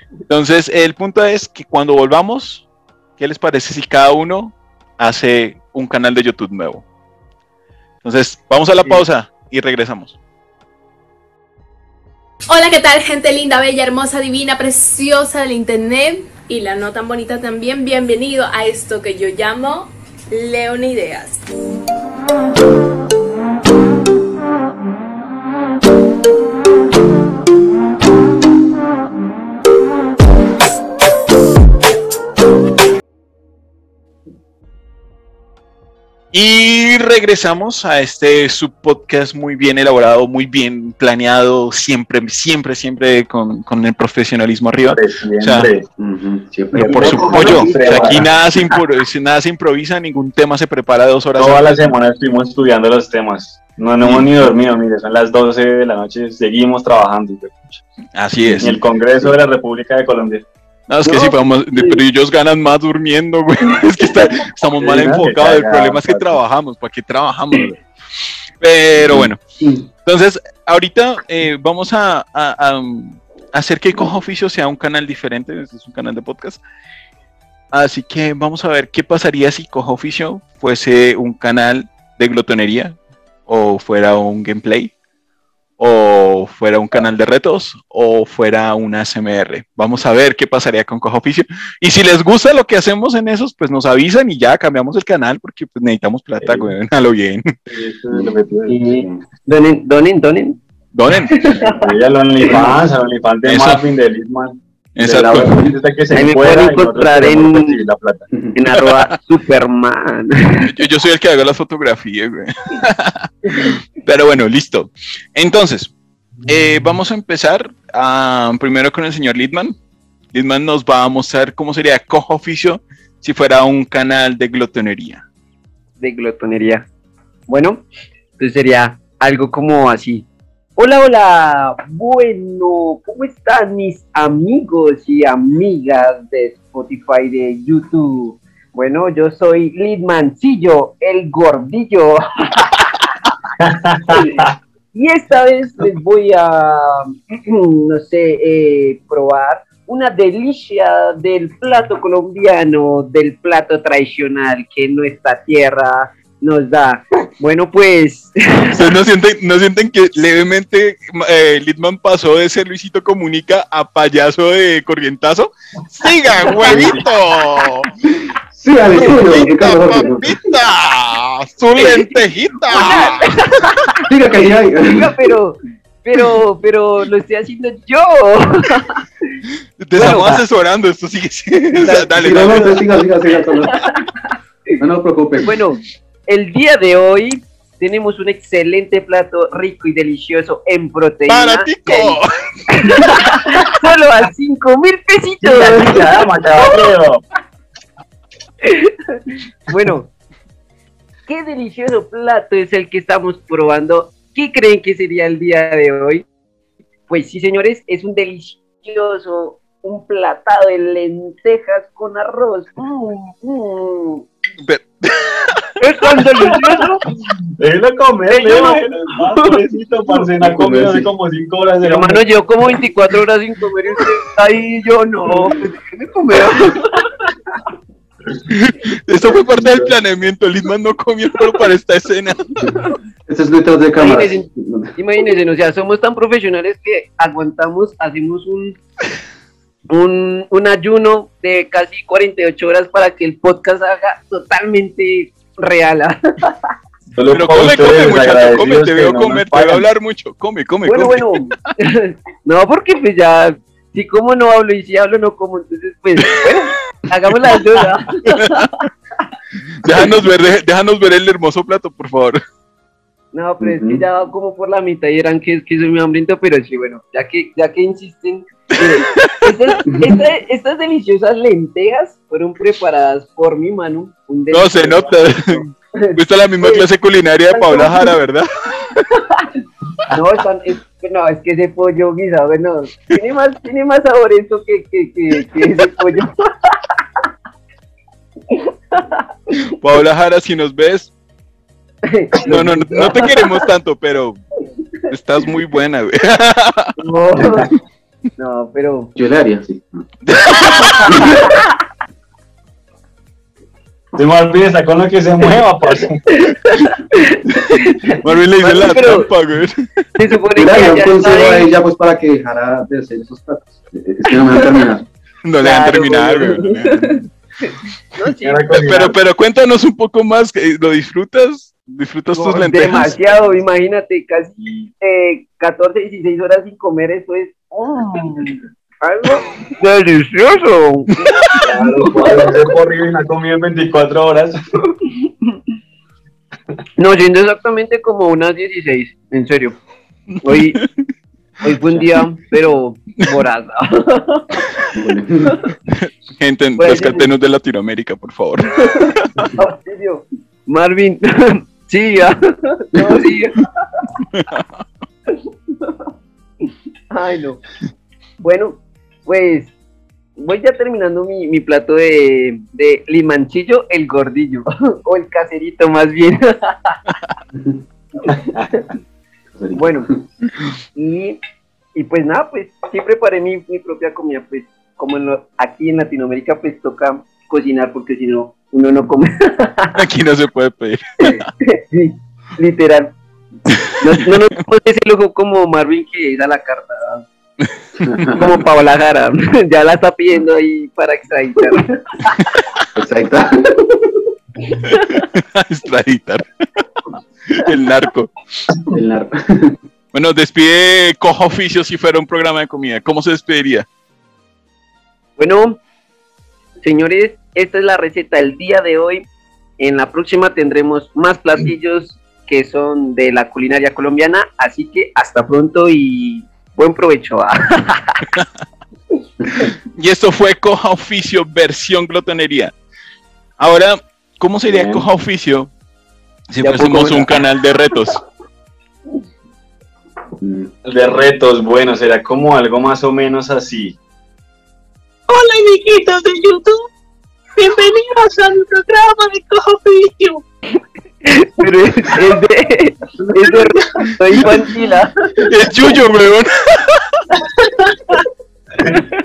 Entonces el punto es que cuando volvamos, ¿qué les parece si cada uno hace un canal de YouTube nuevo? Entonces vamos a la pausa y regresamos. Hola, ¿qué tal, gente linda, bella, hermosa, divina, preciosa del internet y la no tan bonita también? Bienvenido a esto que yo llamo Leonideas. Y regresamos a este subpodcast muy bien elaborado, muy bien planeado, siempre, siempre, siempre con, con el profesionalismo arriba. O sea, Siempre. Siempre. por su pollo, o sea, aquí nada se, nada se improvisa, ningún tema se prepara dos horas Toda la antes. semana estuvimos estudiando los temas. No, no hemos ni dormido, mire, son las 12 de la noche, seguimos trabajando. Así es. En el Congreso de la República de Colombia. No, es que sí, vamos, pero ellos ganan más durmiendo, güey. Es que está- estamos mal Sí, no, enfocados. El problema es que trabajamos. ¿Para qué trabajamos? güey? Pero bueno, entonces, ahorita eh, vamos a, a- a, hacer que Coja Oficio sea un canal diferente. Este es un canal de podcast. Así que vamos a ver qué pasaría si Coja Oficio fuese un canal de glotonería, o fuera un gameplay, o fuera un canal de retos, o fuera una SMR. Vamos a ver qué pasaría con Coja Oficio. Y si les gusta lo que hacemos en esos, pues nos avisan y ya cambiamos el canal porque pues, necesitamos plata, Sí. güey. A lo bien. Objetivo. Y donen, donen, donen. Donen. OnlyFans, OnlyFans de. Marvin, de Lisman. Exacto. que se Ahí me pueden encontrar en- la plata. En arroba Superman. Yo, yo soy el que hago las fotografías, güey. Pero bueno, listo. Entonces, eh, vamos a empezar ah, primero con el señor Lidman. Lidman nos va a mostrar cómo sería Cojo Oficio si fuera un canal de glotonería. de glotonería. Bueno, entonces sería algo como así. Hola, hola. Bueno, ¿cómo están mis amigos y amigas de Spotify, de YouTube? Bueno, yo soy Lidmancillo, el gordillo. y esta vez les voy a, no sé, eh, probar una delicia del plato colombiano, del plato tradicional que nuestra tierra nos da. Bueno, pues ¿Ustedes no sienten, no sienten que levemente eh, Lidman pasó de ser Luisito Comunica a payaso de corrientazo? ¡Sigan, huevito! Sí, dale, sí, no, ¡Papita! ¡Su lentejita! Siga, que. Oiga, pero, pero, pero lo estoy haciendo yo. Te estamos asesorando, esto sigue siendo. Dale, Sí, no, no, dale. siga, siga, siga. solo. No nos preocupes. Bueno, el día de hoy tenemos un excelente plato rico y delicioso en proteína. ¡Baratico! Solo a 5 mil pesitos. Bueno, qué delicioso plato es el que estamos probando. ¿Qué creen que sería el día de hoy? Pues sí, señores, es un delicioso, un platado de lentejas con arroz. Mm, mm. Pero- Es tan delicioso. Déjelo comer, yo Leo, no. pobrecito, parce, ha comido hace como 5 horas. de Hermano, yo como 24 horas sin comer y usted está ahí, yo no. Déjeme comer. Esto fue parte del planeamiento. Lidman no comió solo para esta escena. Este es detrás de cámara. Imagínense. Imagínense, o sea, somos tan profesionales que aguantamos, hacemos un, un, un ayuno de casi 48 horas para que el podcast haga totalmente real. ¿ah? Solo Pero come, come, muchacho, come, te veo no comer, te veo hablar mucho. Come, come, Bueno, come. bueno, no, porque pues ya, si como no hablo y si hablo no como, entonces pues, bueno, hagamos la duda. Déjanos ver, dé- déjanos ver el hermoso plato, por favor. No, pero es que ya va como por la mitad y eran que, que soy muy hambriento, pero sí, bueno, ya que, ya que insisten, estas, esta- estas deliciosas lentejas fueron preparadas por mi mano. un No, se nota. Esta es la misma clase culinaria de Paula Jara, ¿verdad? No, están, es, no, es que ese pollo guisado, bueno, tiene más, tiene más sabor eso que, que, que, que ese pollo. Paula Jara, si nos ves, no, no, no, no te queremos tanto, pero estás muy buena, güey. No, no, pero Yo le haría, sí. Este Marvin está con lo que se mueva, parce. Marvin le dice la trampa, güey. se supone que Mira, yo ya consejo a ahí. ella pues para que dejara de hacer esos platos. Es que no me van a terminar. No le van a terminar, güey. No, sí. Pero, pero cuéntanos un poco más, ¿lo disfrutas? ¿Disfrutas tus lentejas? Demasiado, imagínate, casi eh, 14, 16 horas sin comer, eso es mm, algo delicioso. Claro, y no ha comido en 24 horas. No, yendo exactamente como unas 16, en serio. Hoy, hoy fue un día, pero voraz. Gente, rescatenos de Latinoamérica, por favor. Marvin, sí, ya. No, sí. Ay, no. Bueno, pues voy ya terminando mi, mi plato de, de limanchillo, el gordillo, o el caserito más bien. bueno, y, y pues nada, pues sí preparé mi, mi propia comida, pues como en lo- aquí en Latinoamérica pues toca cocinar porque si no uno no come. Aquí no se puede pedir. sí, literal. No, no nos damos ese lujo como Marvin que es a la carta. Como Paola Jara. Ya la está pidiendo ahí para extraditar. Exacto. Extraditar. El narco. El narco. Bueno, despide Coja Oficio si fuera un programa de comida. ¿Cómo se despediría? Bueno, señores, esta es la receta del día de hoy. En la próxima tendremos más platillos que son de la culinaria colombiana. Así que hasta pronto y buen provecho. Y esto fue Coja Oficio versión glotonería. Ahora, ¿cómo sería Bien. Coja Oficio si Ya fuésemos un canal de retos? Mm. De retos, bueno, será como algo más o menos así. Hola amiguitos de YouTube, bienvenidos al programa de Cojo. Pero es, es de, es de reto infantil. ¿ah? Es Yuyo, weón.